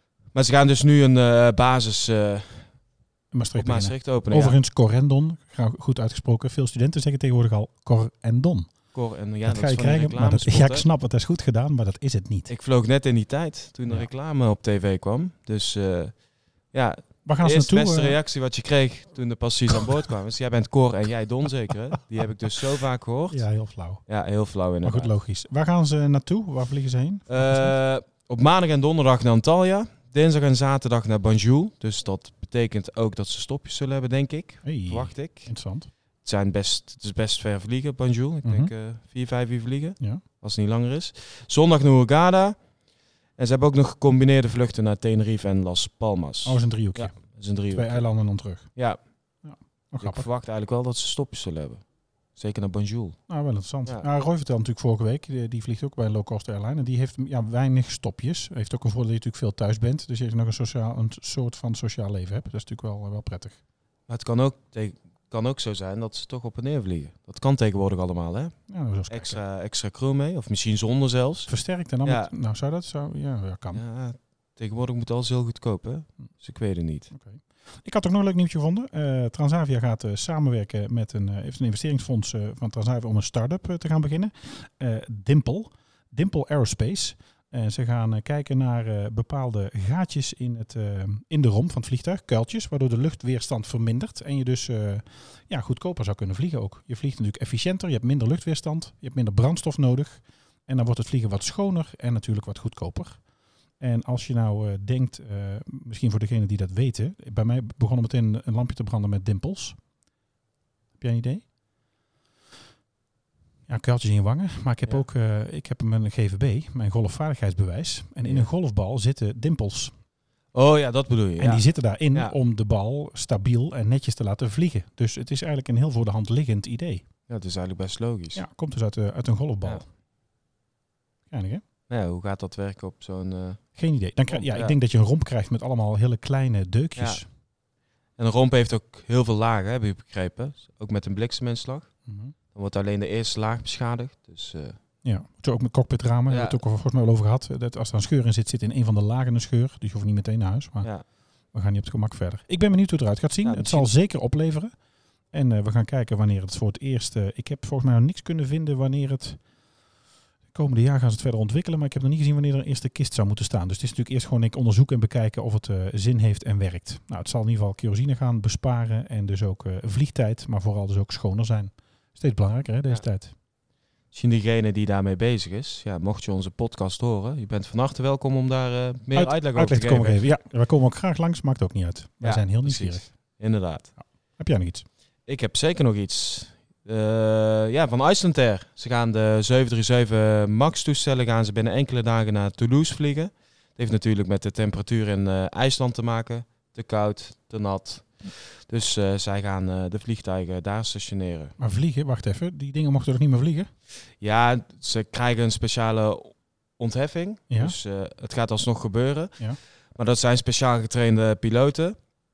Maar ze gaan dus nu een eh, basis eh In Maastricht op beginnen. Maastricht openen. ja. Overigens, Corendon, gra- goed uitgesproken. Veel studenten zeggen tegenwoordig al Corendon. Cor en eh, ja, dat, ga je is van die krijgen. Maar dat, reclamespot, ja, ik hè. snap het, dat is goed gedaan, maar dat is het niet. Ik vloog net in die tijd toen de Ja. reclame op tv kwam. Dus eh ja, Waar gaan de ze eerste naartoe? beste eh? reactie wat je kreeg toen de passies aan boord kwamen. Dus jij bent Cor en jij Don zeker. Hè? Die heb ik dus zo vaak gehoord. Ja, ja, heel flauw. heel flauw Maar inderdaad. goed, logisch. Waar gaan ze naartoe? Waar vliegen ze heen? Eh, op maandag en donderdag naar Antalya. Dinsdag en zaterdag naar Banjul. Dus dat betekent ook dat ze stopjes zullen hebben, denk ik. Hey, Verwacht ik. Interessant. Het, zijn best, het is best ver vliegen, Banjul. Ik Mhm. denk eh, vier, vijf uur vliegen. Ja. Als het niet langer is. Zondag naar Hurghada. En ze hebben ook nog gecombineerde vluchten naar Tenerife en Las Palmas. Oh, is een driehoekje. Ja, dat is een driehoek. Twee eilanden en dan terug. Ja, Oh, ik grappig. verwacht eigenlijk wel dat ze stopjes zullen hebben. Zeker naar Banjul. Nou, wel interessant. Ja. Nou, Roy vertelde natuurlijk vorige week, die, die vliegt ook bij een low-cost airline. En die heeft ja, weinig stopjes. Heeft ook een voordeel dat je natuurlijk veel thuis bent. Dus je nog een, sociaal, een soort van sociaal leven hebt. Dat is natuurlijk wel, wel prettig. Maar het kan ook, te- kan ook zo zijn dat ze toch op en neer vliegen. Dat kan tegenwoordig allemaal, hè? Ja, nou, zo eens kijken. Extra, extra crew mee. Of misschien zonder zelfs. Versterkt en dan Ja. met- Nou, zou dat zo? Ja, ja, kan. Ja, tegenwoordig moet alles heel goedkoop, hè? Dus ik weet het niet. Ik had ook nog een leuk nieuwtje gevonden. Eh, Transavia gaat eh, samenwerken met een, eh, heeft een investeringsfonds eh, van Transavia om een start-up eh, te gaan beginnen. Eh Dimple. Dimple Aerospace. Eh, ze gaan eh, kijken naar eh, bepaalde gaatjes in, het, eh, in de romp van het vliegtuig, kuiltjes, waardoor de luchtweerstand vermindert en je dus eh, ja, goedkoper zou kunnen vliegen ook. Je vliegt natuurlijk efficiënter, je hebt minder luchtweerstand, je hebt minder brandstof nodig en dan wordt het vliegen wat schoner en natuurlijk wat goedkoper. En als je nou eh, denkt, eh, misschien voor degenen die dat weten, bij mij begon er meteen een lampje te branden met dimpels. Heb jij een idee? Ja, kuiltjes in je wangen. Maar ik heb Ja. ook, eh, ik heb mijn GVB, mijn golfvaardigheidsbewijs. En in Ja. een golfbal zitten dimpels. Oh ja, dat bedoel je. En ja. die zitten daarin Ja. om de bal stabiel en netjes te laten vliegen. Dus het is eigenlijk een heel voor de hand liggend idee. Ja, dat is eigenlijk best logisch. Ja, komt dus uit, eh, uit een golfbal. Ja. Geinig, hè? Nou, ja, hoe gaat dat werken op zo'n... eh, Geen idee. Dan krijg, ja, Ja. ik denk dat je een romp krijgt met allemaal hele kleine deukjes. En een romp heeft ook heel veel lagen, heb je begrepen. Ook met een blikseminslag. Mhm. Dan wordt alleen de eerste laag beschadigd. Dus eh, Ja, zo ook met cockpitramen. Daar Ja. hebben we het ook volgens mij al over gehad. Dat als er een scheur in zit, zit in een van de lagen een scheur. Dus je hoeft niet meteen naar huis. Maar ja. we gaan niet op het gemak verder. Ik ben benieuwd hoe het eruit gaat zien. Ja, het misschien- zal zeker opleveren. En eh, we gaan kijken wanneer het voor het eerst... eh, ik heb volgens mij nog niks kunnen vinden wanneer het... komende jaar gaan ze het verder ontwikkelen. Maar ik heb nog niet gezien wanneer er een eerste kist zou moeten staan. Dus het is natuurlijk eerst gewoon ik onderzoeken en bekijken of het eh, zin heeft en werkt. Nou, het zal in ieder geval kerosine gaan besparen. En dus ook eh, vliegtijd. Maar vooral dus ook schoner zijn. Steeds belangrijker hè, deze Ja. tijd. misschien diegene die daarmee bezig is. Ja, mocht je onze podcast horen, je bent van harte welkom om daar eh, meer Uit- uitleg over Uitleg te te geven. komen geven. Ja, wij komen ook graag langs. Maakt ook niet uit. Wij Ja, zijn heel precies. nieuwsgierig. Inderdaad. Heb jij nog iets? Ik heb zeker nog iets. Eh, ja, van Iceland Air. Ze gaan de 737 MAX toestellen gaan ze binnen enkele dagen naar Toulouse vliegen. Het heeft natuurlijk met de temperatuur in eh, IJsland te maken. Te koud, te nat. Dus eh, zij gaan eh, de vliegtuigen daar stationeren. Maar vliegen, wacht even. Die dingen mochten toch niet meer vliegen? Ja, ze krijgen een speciale ontheffing. Ja. Dus eh, het gaat alsnog gebeuren. Ja. Maar dat zijn speciaal getrainde piloten.